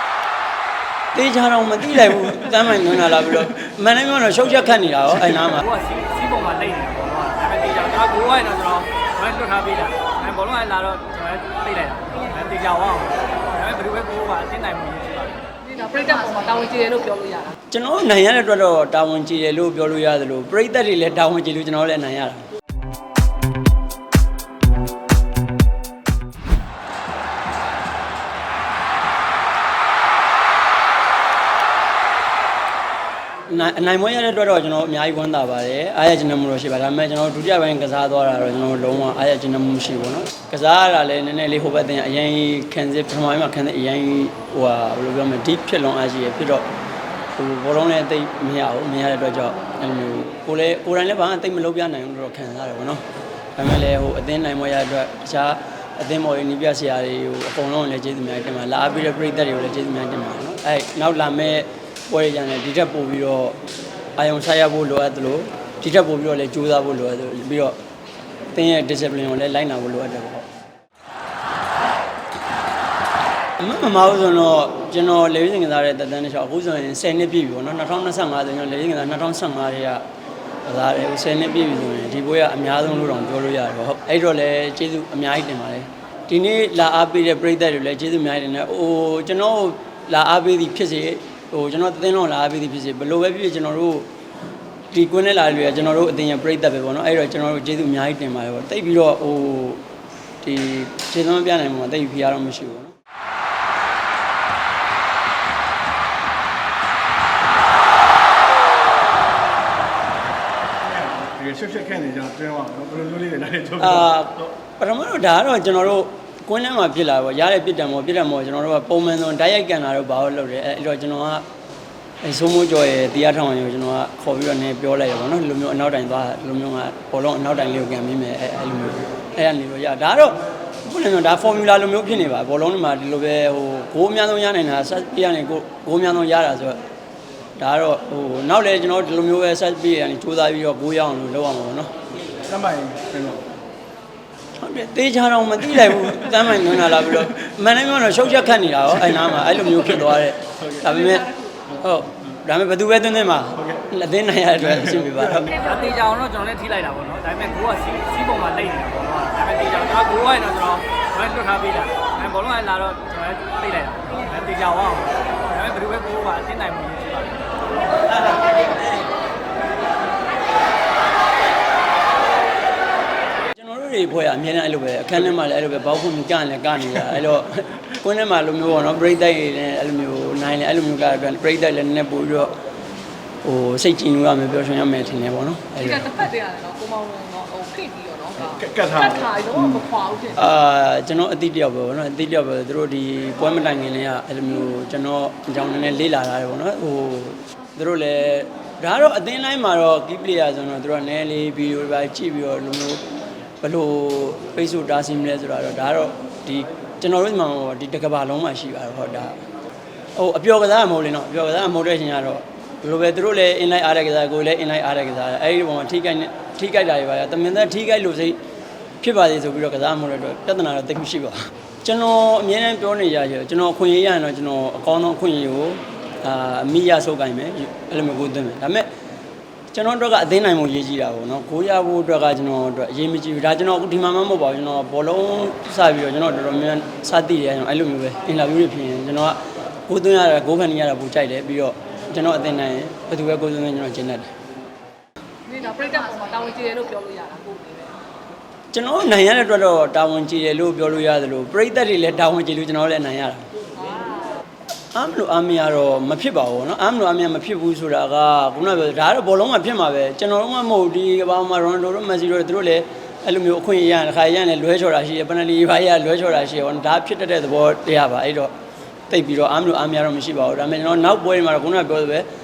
တေးချာတော့မသိလိုက်ဘူးတမ်းမှန်ညွှန်းလာလာပြီးတော့မန်နေဂျာတော့ရှုပ်ချက်ခတ်နေတာရောအဲ့နားမှာကိုကစီစီးပုံမှာလိမ့်နေတာပေါ့နော်ဒါပေမဲ့တေချာကျွန်တော်ကိုရိုးရင်တော့ကျွန်တော်ဘယ်လွတ်ထားပေးတာအဲဘောလုံးကလာတော့ကျွန်တော်သိလိုက်တာအဲတေချာဝအောင်ဒါပေမဲ့ဘယ်လိုပဲကိုကအတင်းနိုင်မှုရှိပါတယ် ဒီတော့ပြိတ္တပေါ်မှာတာဝန်ကျေတယ်လို့ပြောလို့ရတာကျွန်တော်နိုင်ရတဲ့အတွက်တော့တာဝန်ကြီးတယ်လို့ပြောလို့ရတယ်လို့ပြည်သက်တွေလည်းတာဝန်ကြီးလို့ကျွန်တော်လည်းနိုင်ရတာ အနိုင်မွေးရတဲ့အတွက်တော့ကျွန်တော်အများကြီးဝမ်းသာပါတယ်အားရကျွန်တော်မလို့ရှိပါဒါပေမဲ့ကျွန်တော်ဒုတိယပိုင်းကစားသွားတာတော့ကျွန်တော်လုံးဝအားရကျွန်တော်မရှိဘူးเนาะကစားရတာလည်းနည်းနည်းလေးဟိုဘက်တင်အရင်ခံစစ်ပထမပိုင်းမှာခံစစ်အရင်ဟိုဟာဘယ်လိုပြောမလဲ deep ဖြစ်လွန်အားရှိရဖြစ်တော့ဟိုဘောလုံးလည်းတိတ်မရဘူးမရတဲ့အတွက်ကြောင့်အဲလိုကိုလည်းကိုယ်တိုင်လည်းဘာမှတိတ်မလုပ်ပြနိုင်ဘူးတော့ခံစားရတယ်ဗောနော်ဒါပေမဲ့လည်းဟိုအသင်းနိုင်မွေးရတဲ့အတွက်တခြားအသင်းပေါ်ရင်းနီးပြဆရာတွေကိုအကုန်လုံးလည်းကျေးဇူးများတင်ပါလာပြီးတဲ့ပရိသတ်တွေကိုလည်းကျေးဇူးများတင်ပါเนาะအဲနောက်လာမဲ့ ပွဲရကြတယ်ဒီထက်ပို့ပြီးတော့အာယုံဆိုင်ရဖို့လိုအပ်တယ်လို့ဒီထက်ပိုပြီးတော့လည်းကြိုးစားဖို့လိုအပ်တယ်ပြီးတော့သင်ရဲ့ discipline ကိုလည်းလိုက်နာဖို့လိုအပ်တယ်ပေါ့အမမမဟုတ်ဆိုတော့ကျွန်တော်လေဝိစင်ကစားတဲ့တက်တန်းတစ်ချောင်းအခုဆိုရင်10နှစ်ပြည့်ပြီပေါ့နော်2025ဆိုရင်ကျွန်တော်လေဝိစင်ကစား2015ရဲ့ကစားတယ်10နှစ်ပြည့်ပြီဆိုရင်ဒီဘွဲကအများဆုံးလို့တောင်ပြောလို့ရတယ်ပေါ့ဟုတ်အဲ့တော့လည်းကျေးဇူးအများကြီးတင်ပါတယ်ဒီနေ့လာအားပေးတဲ့ပြည်သက်တွေလည်းကျေးဇူးအများကြီးတင်တယ်ဟိုကျွန်တော်လာအားပေးသည်ဖြစ်စေ ဟိုကျွန်တော်သင်းလုံးလာအားပေးသည်ဖြစ်စေဘယ်လိုပဲဖြစ်ဖြစ်ကျွန်တော်တို့ဒီကွင်းနဲ့လာတဲ့လူကကျွန်တော်တို့အတင်ရပြိတ္တပဲပေါ့နော်အဲ့တော့ကျွန်တော်တို့ကျေးဇူးအများကြီးတင်ပါတယ်ပေါ့တိတ်ပြီးတော့ဟိုဒီခြေသွမ်းပြနိုင်မှာတိတ်ပြီးရတော့မရှိဘူးပေါ့နော်ဒီရှက်ရှက်ခန့်နေကြတွင်းအောင်ဘယ်လိုမျိုးလေးလဲလည်းချုပ်အာပထမတော့ဒါကတော့ကျွန်တော်တို့ ကွင်းထဲမှာဖြစ်လာပေါ့ရတဲ့ပြစ်တံပေါ့ပြစ်တံပေါ့ကျွန်တော်တို့ကပုံမှန်ဆုံးဓာတ်ရိုက်ကန်လာတော့ဘာလို့လုပ်လဲအဲ့တော့ကျွန်တော်ကအဲဆိုးမိုးကြော်ရဲ့တရားထောင်ရေကိုကျွန်တော်ကခေါ်ပြီးတော့နည်းပြောလိုက်ရပါတော့ဒီလိုမျိုးအနောက်တိုင်သွားဒီလိုမျိုးကဘောလုံးအနောက်တိုင်လေးကိုကန်မိမယ်အဲအဲ့လိုမျိုးအဲ့ကနေတော့ရဒါကတော့ခုနကဒါ formula လိုမျိုးဖြစ်နေပါဘောလုံးတွေမှာဒီလိုပဲဟိုဂိုးအများဆုံးရနိုင်တာဆက်ပြရနေကိုဂိုးအများဆုံးရတာဆိုတော့ဒါကတော့ဟိုနောက်လေကျွန်တော်ဒီလိုမျိုးပဲဆက်ပြရနေစူးစမ်းပြီးတော့ဂိုးရအောင်လို့လုပ်အောင်ပါဘောနော်တမ်းပိုင်ပြန်တော့ ဟုတ်တယ်တေးချာတော့မသိလိုက်ဘူးတမ်းမှန်ညွှန်းလာလာပြီးတော့မန်နေဂျာတော့ရှုပ်ချက်ခတ်နေတာရောအဲ့နားမှာအဲ့လိုမျိုးဖြစ်သွားတယ်ဒါပေမဲ့ဟုတ်ဒါပေမဲ့ဘယ်သူပဲသွင်းသွင်းမှာလက်သိမ်းနိုင်ရတဲ့အတွက်အဆင်ပြေပါတော့ဒါတေချာအောင်တော့ကျွန်တော်လည်းထိလိုက်တာပေါ့နော်ဒါပေမဲ့ကိုကစီစီးပုံမှာလိမ့်နေတာပေါ့နော်ဒါပေမဲ့တေချာကျွန်တော်ကိုရိုးရင်တော့ကျွန်တော်ဘယ်လွတ်ထားပေးတာအဲဘောလုံးကလာတော့ကျွန်တော်သိလိုက်တာအဲတေချာဝအောင်ဒါပေမဲ့ဘယ်လိုပဲကိုကအတင်းနိုင်မှုရှိပါတယ် ကျွန်တော်တို့တွေဖွဲ့ရအများနဲ့အဲ့လိုပဲအခန်းထဲမှာလည်းအဲ့လိုပဲဘောက်ခွန်ကန့်လည်းကနေရအဲ့တော့ကွင်းထဲမှာလိုမျိုးပေါ့နော် break တိုက်တွေလည်းအဲ့လိုမျိုးနိုင်လည်းအဲ့လိုမျိုးကအတွက် break တိုက်လည်းနည်းနည်းပို့ပြီးတော့ဟိုစိတ်ကြည်နူးရမယ်ပြောရှင်ရမယ်ထင်တယ်ပေါ့နော်အဲ့ဒီကလိုတစ်ဖက်တည်းရတယ်နော်ကိုမောင်ဝင်တော့ဟိုဖိတ်ပြီးတော့နော်ကတ်ထားကတ်ထားပြီးတော့မခွာဘူးဖြစ်အာကျွန်တော်အတိတယောက်ပဲဗောနော်အတိတယောက်ပဲသူတို့ဒီပွဲမတိုင်ခင်လေးကအဲ့လိုမျိုးကျွန်တော်အကြောင်းနည်းနည်းလေးလာတာတယ်ဗောနော်ဟိုသူတို့လည်းဒါကတော့အသင်းတိုင်းမှာတော့ key player ဆိုတော့သူတို့ကနည်းလေးဗီဒီယိုတွေပါကြည့်ပြီးတော့လိုမျိုး ဘယ်လိုဖိတ်ဆိုတားစီမလဲဆိုတာတော့ဒါကတော့ဒီကျွန်တော်တို့ဒီမှာဒီတစ်ကဘာလုံးမှာရှိပါတယ်ဟောဒါဟိုအပျော်ကစားမဟုတ်လေနော်အပျော်ကစားမဟုတ်တဲ့ချိန်ကတော့ဘယ်လိုပဲသူတို့လည်း inline အားတဲ့ကစားကိုယ်လည်း inline အားတဲ့ကစားအဲ့ဒီပုံမှာထိကြိုက်နေထိကြိုက်တာတွေပါရတမင်သက်ထိကြိုက်လို့စိတ်ဖြစ်ပါသေးဆိုပြီးတော့ကစားမှုတွေအတွက်ပြဿနာတော့တိတ်မရှိပါဘူးကျွန်တော်အမြဲတမ်းပြောနေရရကျွန်တော်အခွင့်အရေးရရင်တော့ကျွန်တော်အကောင်းဆုံးအခွင့်အရေးကိုအာအမိရဆုပ်ကိုင်မယ်အဲ့လိုမျိုးကိုသွင်းမယ်ဒါပေမဲ့ ကျွန်တော်တို့ကအသိနိုင်မှုရေးကြည့်တာပေါ့နော်ကိုရဖို့အတွက်ကကျွန်တော်တို့အရေးမကြီးဘူးဒါကျွန်တော်အခုဒီမှာမှမဟုတ်ပါဘူးကျွန်တော်ဘောလုံးစပြီးတော့ကျွန်တော်တော်တော်များများစသိတယ်ကျွန်တော်အဲ့လိုမျိုးပဲအင်တာဗျူးတွေဖြစ်ရင်ကျွန်တော်ကကိုသွင်းရတာကိုခံနေရတာပူကြိုက်တယ်ပြီးတော့ကျွန်တော်အသိနိုင်ရင်ဘယ်သူပဲကိုသွင်းသွင်းကျွန်တော်ကျင်းတတ်တယ်ဒီတော့ပြိတ္တပေါ်မှာတာဝန်ကျေတယ်လို့ပြောလို့ရတာကိုနေပဲကျွန်တော်နိုင်ရတဲ့အတွက်တော့တာဝန်ကြီးတယ်လို့ပြောလို့ရတယ်လို့ပြည်သက်တွေလည်းတာဝန်ကြီးလို့ကျွန်တော်လည်းနိုင်ရတာ အားမလို့အားမရတော့မဖြစ်ပါဘူးเนาะအားမလို့အားမရမဖြစ်ဘူးဆိုတာကခုနကပြောဒါကတော့ဘောလုံးကဖြစ်မှာပဲကျွန်တော်တို့ကမဟုတ်ဒီကဘာမှာရိုနယ်ဒိုတို့မက်ဆီတို့တို့လည်းအဲ့လိုမျိုးအခွင့်အရေးတစ်ခါရရင်လွဲချော်တာရှိရပနယ်လီဘာရလွဲချော်တာရှိရဒါဖြစ်တတ်တဲ့သဘောတရားပါအဲ့တော့တိတ်ပြီးတော့အားမလို့အားမရတော့မရှိပါဘူးဒါပေမဲ့ကျွန်တော်နောက်ပွဲတွေမှာတော့ခုနကပြောသလိုပဲ